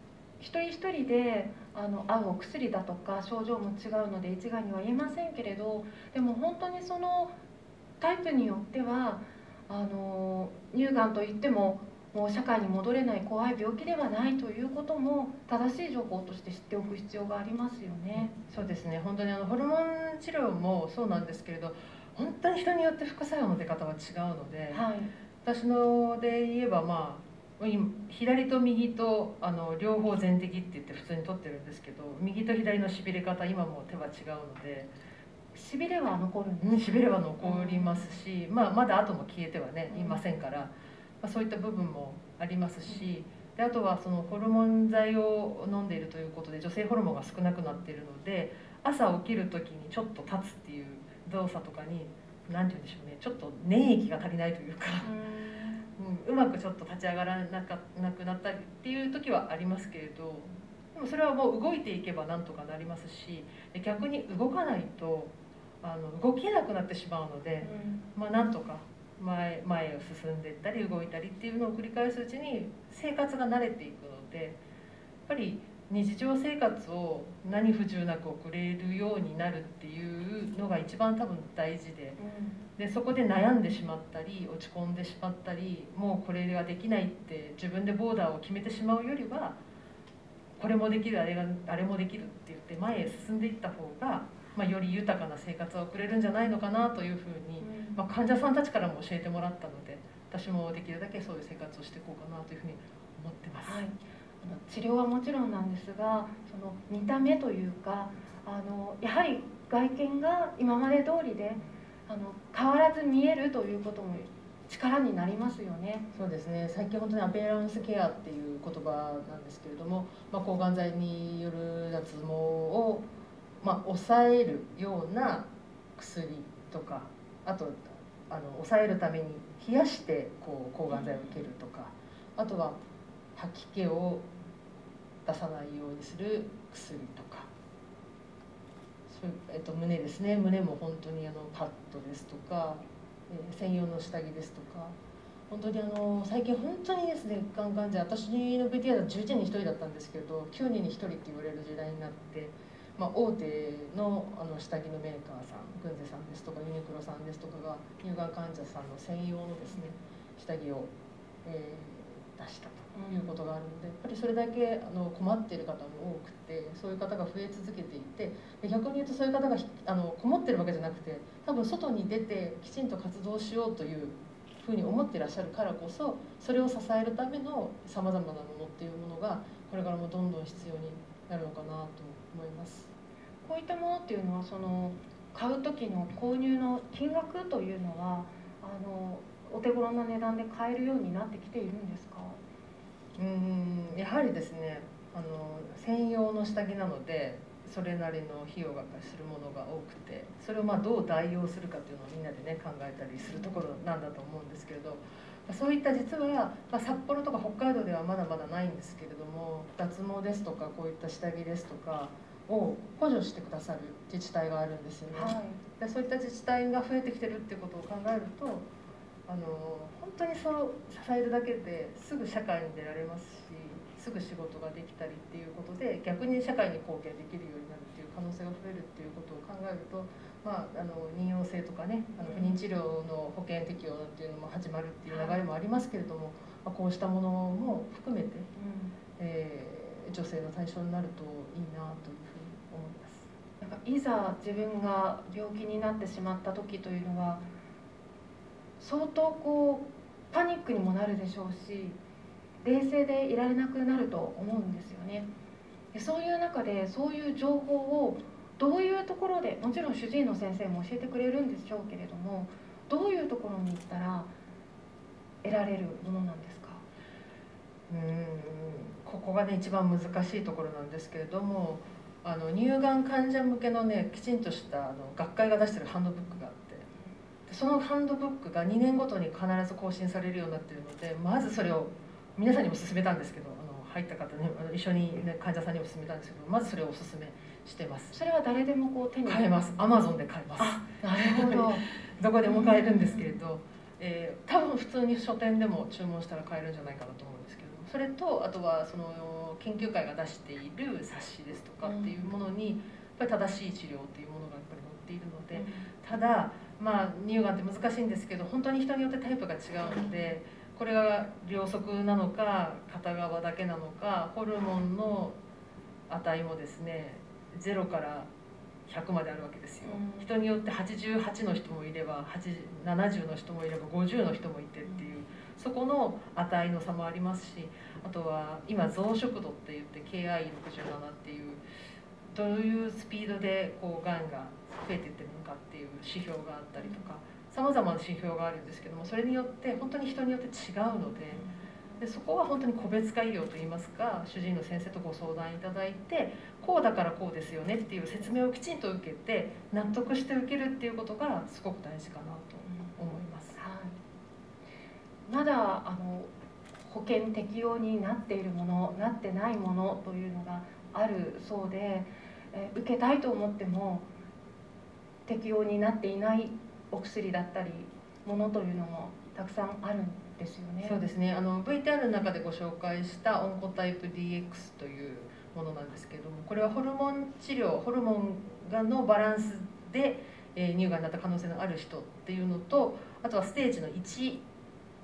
一人一人であの合うお薬だとか症状も違うので一概には言えませんけれどでも本当にそのタイプによってはあの乳がんといってももう社会に戻れない怖い病気ではないということも正しい情報として知っておく必要がありますよね。そうですね。本当にあのホルモン治療もそうなんですけれど本当に人によって副作用の出方は違うので、はい、私ので言えばまあ左と右とあの両方全摘って言って普通に取ってるんですけど右と左のしびれ方今も手は違うのでしびれは残るんですしびれは残りますし、まあ、まだ後も消えてはねいませんから、まあ、そういった部分もありますしであとはそのホルモン剤を飲んでいるということで女性ホルモンが少なくなっているので朝起きる時にちょっと立つっていう動作とかに何て言うんでしょうねちょっと粘液が足りないというか。うん、うまくちょっと立ち上がらなかなくなったりっていう時はありますけれどでもそれはもう動いていけばなんとかなりますし逆に動かないとあの動けなくなってしまうので、うん、まあなんとか前前を進んでいったり動いたりっていうのを繰り返すうちに生活が慣れていくのでやっぱり日常生活を何不自由なく送れるようになるっていうのが一番多分大事でうん、でそこで悩んでしまったり落ち込んでしまったりもうこれができないって自分でボーダーを決めてしまうよりはこれもできるあれがあれもできるって言って前へ進んでいった方がまあ、より豊かな生活を送れるんじゃないのかなというふうに、まあ、患者さんたちからも教えてもらったので私もできるだけそういう生活をしていこうかなというふうに思ってます。はい、あの治療はもちろんなんですがその見た目というかあのやはり外見が今まで通りであの変わらず見えるということも力になりますよね。そうですね。最近本当にアペランスケアっていう言葉なんですけれども、まあ、抗がん剤による脱毛をまあ、抑えるような薬とかあとあの抑えるために冷やしてこう抗がん剤を受けるとかあとは吐き気を出さないようにする薬とかそうえっと、胸ですね胸も本当にあのパッドですとか、えー、専用の下着ですとか本当にあの最近本当にですねがん患者私の VTR は11人に1人だったんですけど9人に1人って言われる時代になって。まあ、大手のあの下着のメーカーさんグンゼさんですとかユニクロさんですとかが乳がん患者さんの専用のですね下着を、えー、出したということがあるのでやっぱりそれだけあの困っている方も多くてそういう方が増え続けていて逆に言うとそういう方があのこもってるわけじゃなくて多分外に出てきちんと活動しようというふうに思ってらっしゃるからこそそれを支えるためのさまざまなものっていうものがこれからもどんどん必要になるのかなと思思います。こういったものっていうのはその買う時の購入の金額というのはあのお手頃な値段で買えるようになってきているんですか？うんやはりですねあの専用の下着なのでそれなりの費用がするものが多くてそれをまあどう代用するかっていうのをみんなでね考えたりするところなんだと思うんですけれどそういった実は、まあ、札幌とか北海道ではまだまだないんですけれども脱毛ですとかこういった下着ですとかを補助してくださる自治体があるんですよね、はい、でそういった自治体が増えてきてるっていうことを考えるとあの本当にそう支えるだけですぐ社会に出られますしすぐ仕事ができたりっていうことで逆に社会に貢献できるようになるっていう可能性が増えるっていうことを考えると、まあ、あの妊用性とかねあの不妊治療の保険適用っていうのも始まるっていう流れもありますけれども、まあ、こうしたものも含めて、うん、えー、女性の対象になるといいなというなんかいざ自分が病気になってしまった時というのは相当こうパニックにもなるでしょうし冷静でいられなくなると思うんですよね。でそういう中でそういう情報をどういうところでもちろん主治医の先生も教えてくれるんでしょうけれどもどういうところに行ったら得られるものなんですか？うんここがね一番難しいところなんですけれどもあの乳がん患者向けのねきちんとしたあの学会が出してるハンドブックがあってそのハンドブックが2年ごとに必ず更新されるようになってるのでまずそれを皆さんにも勧めたんですけどあの入った方に一緒に、ね、患者さんにも勧めたんですけどまずそれをおすすめしてます。それは誰でもこう手に買えます。アマゾンで買えます。あなるほど。どこでも買えるんですけれど、えー、多分普通に書店でも注文したら買えるんじゃないかなと思うんですけどそれとあとはその研究会が出している冊子ですとかっていうものにやっぱり正しい治療っていうものがやっぱり載っているのでただまあ乳がんって難しいんですけど本当に人によってタイプが違うのでこれが両側なのか片側だけなのかホルモンの値もですね0から100まであるわけですよ、うん。人によって88の人もいれば80 70の人もいれば50の人もいてっていうそこの値の差もありますしあとは今増殖度って言って KI67 っていうどういうスピードでこうがんが増えていってるのかっていう指標があったりとかさまざまな指標があるんですけどもそれによって本当に人によって違うので。でそこは本当に個別化医療といいますか主治医の先生とご相談いただいてこうだからこうですよねっていう説明をきちんと受けて納得して受けるっていうことがすごく大事かなと思います。はい、まだあの保険適用になっているものなってないものというのがあるそうで、え受けたいと思っても適用になっていないお薬だったりものというのもたくさんあるんですよね。そうですねあの VTR の中でご紹介したオンコタイプ DX というものなんですけれどもこれはホルモン治療ホルモンがのバランスで、え乳がんになった可能性のある人っていうのとあとはステージの1